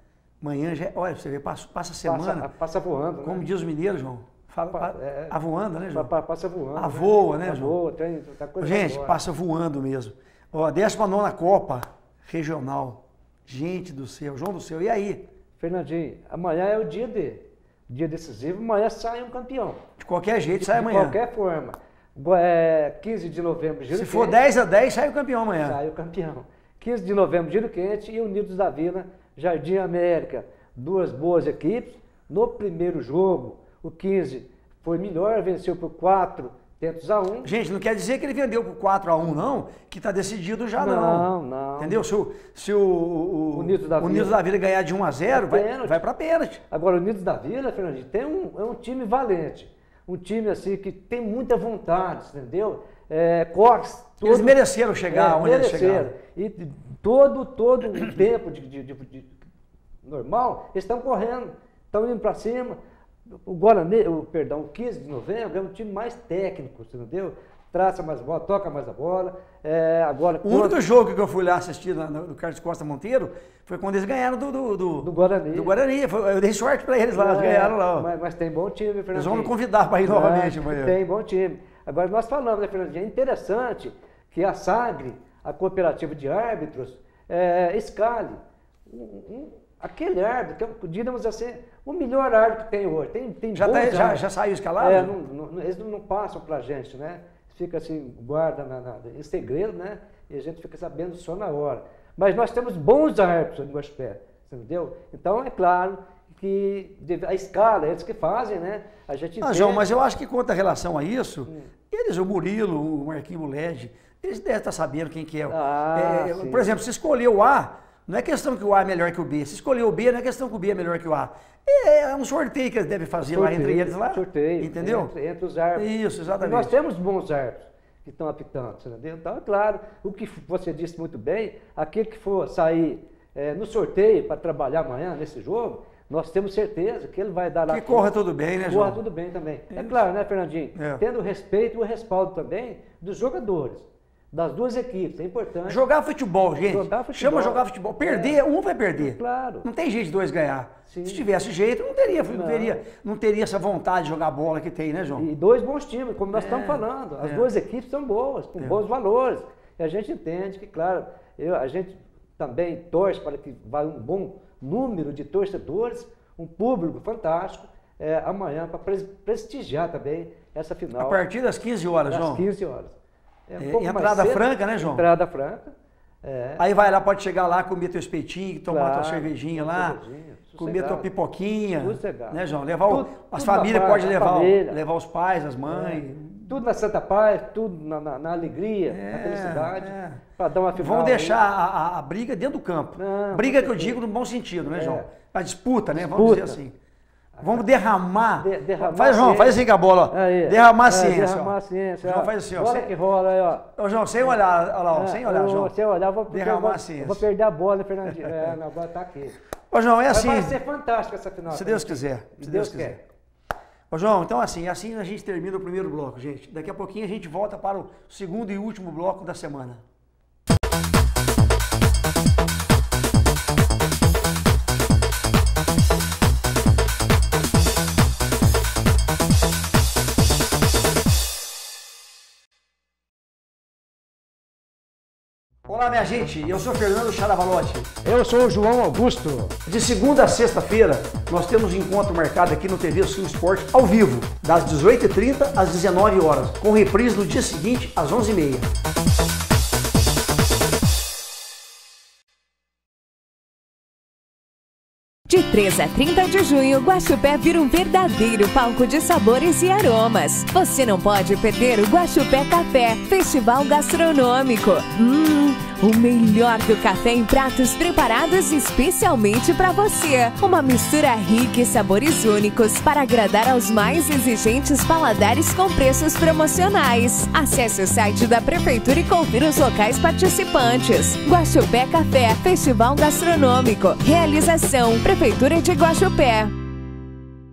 Amanhã já, olha, você vê, passa, passa a semana. Passa, passa voando. Como né? diz os mineiros, João? Fala, Pa- é. a voando, né, João? pa- Passa voando. A voa, né, A João? voa, tem, tá coisa Gente, boa. passa voando mesmo. Ó, 19 Copa Regional. Gente do céu, João do céu, e aí? Fernandinho, amanhã é o dia de dia decisivo, amanhã sai um campeão. De qualquer jeito, sai de amanhã. qualquer forma. É, 15 de novembro, Giro Se for Quente, 10 a 10, sai o campeão amanhã. sai o campeão. 15 de novembro, Giro Quente e Unidos da Vila, Jardim América. Duas boas equipes. No primeiro jogo, o 15 foi melhor, venceu por 4 tentos a 1. Gente, não quer dizer que ele vendeu por 4 a 1 não, que está decidido já não. Não, não. Entendeu? Se o, se o, o, Unidos da o Unidos Vila. da Vila ganhar de 1 a 0, É vai, pênalti. vai para pênalti. Agora, o Unidos da Vila, Fernandinho, tem um, é um time valente. Um time assim que tem muita vontade, entendeu? É. Eles todo- mereceram chegar é, onde eles mereceram. chegaram. E todo, todo o tempo de, de- de- de- normal, eles estão correndo, estão indo para cima. O Guarani, o, perdão, o 15 de novembro é um time mais técnico, você entendeu? Traça mais bola, toca mais a bola. É, agora, O único jogo que eu fui lá assistir na- no, do Carlos Costa Monteiro foi quando eles ganharam do, do, do, Do Guarani. do Guarani. Foi- eu dei sorte para eles lá, eles É, ganharam lá. Mas, mas tem bom time, Fernandinho. Eles vão me convidar para ir novamente É, amanhã. Tem bom time. Agora, nós falamos, né, Fernandinho? É interessante que a SAGRE, a cooperativa de árbitros, é, escale um- um- aquele árbitro, que é, digamos assim, o melhor árbitro que tem hoje. Tem, tem Já, tá- já, já saiu escalado? É, não- não- eles não, passam para a gente, né? Fica assim, guarda na, na- em segredo, né? E a gente fica sabendo só na hora. Mas nós temos bons árbitros no Guaxupé, entendeu? Então, é claro que a escala, eles que fazem, né? A gente Ah. João, mas eu acho que quanto a relação a isso, Hum. eles, o Murilo, o Marquinhos Led, eles devem estar sabendo quem que é. Ah, É, por exemplo, se escolher o A, não é questão que o A é melhor que o B. Se escolher o B, não é questão que o B é melhor que o A. É um sorteio que eles devem fazer lá entre eles lá. Sorteio. Entendeu? Entre, entre os árbitros. Isso, exatamente. E nós temos bons árbitros que estão apitando, entendeu? Então, é claro, o que você disse muito bem, aquele que for sair eh, no sorteio para trabalhar amanhã nesse jogo, nós temos certeza que ele vai dar lá. Que corra tudo bem, né, Corra João? tudo bem também. É claro, né, Fernandinho? É. Tendo o respeito e o respaldo também dos jogadores, das duas equipes, é importante. Jogar futebol, gente. Jogar futebol. Chama jogar futebol. Perder, um vai perder. Claro. Não tem jeito de dois ganhar. Sim. Se tivesse jeito, não teria, não. Não. teria, não teria essa vontade de jogar bola que tem, né, João? E dois bons times, como nós É, estamos falando. As é. duas equipes são boas, com É. bons valores. E a gente entende que, claro, eu- a gente também torce para que vá um bom número de torcedores, um público fantástico, é, amanhã para prestigiar também essa A final. partir das 15 horas, às João. 15 horas. É É, pouco mais entrada cedo. franca, né, João? Entrada franca. É. Aí vai lá, pode chegar lá, comer teu espetinho, tomar tua Claro, cervejinha uma lá, cervejinha, comer tua pipoquinha, Sossegado. né, João? Levar o- Tudo- as tudo na famílias podem levar, o- família. levar os pais, as mães. Tudo na Santa Paz, tudo na, na- na alegria, É, na felicidade, é. para dar uma final. Vamos deixar a, a- a briga dentro do campo. Não, briga que eu digo no bom sentido, né, É. João? A disputa, né? Vamos dizer Disputa. assim. Vamos derramar. De- derramar faz, João, faz assim com a bola. ó. Aí, derramar a é, ciência. Derramar ó. a ciência. João, ó. faz assim, ó. Bola que rola aí, ó. Ô, João, sem olhar, olha lá, ó, É, sem olhar, João. Sem olhar, vou, Derramar vou, a ciência. vou perder a bola, Fernandinho? É, a bola tá aqui. Ô, João, é assim. Vai ser fantástica essa final. Se Deus quiser. Se Deus Deus quiser. Ô, João, então assim, assim a gente termina o primeiro bloco, gente. Daqui a pouquinho a gente volta para o segundo e último bloco da semana. Olá, minha gente. Eu sou Fernando Charavalotti. Eu sou o João Augusto. De segunda a sexta-feira, nós temos encontro marcado aqui no TV Sul Esporte ao vivo, das 18h30 às 19 horas, com reprise no dia seguinte às 11h30. De 3 a 30 de junho, Guaxupé vira um verdadeiro palco de sabores e aromas. Você não pode perder o Guaxupé Café, festival gastronômico. Hum, o melhor do café em pratos preparados especialmente para você. Uma mistura rica e sabores únicos para agradar aos mais exigentes paladares com preços promocionais. Acesse o site da prefeitura e confira os locais participantes. Guaxupé Café, festival gastronômico. Realização Prefeitura de Guaxupé.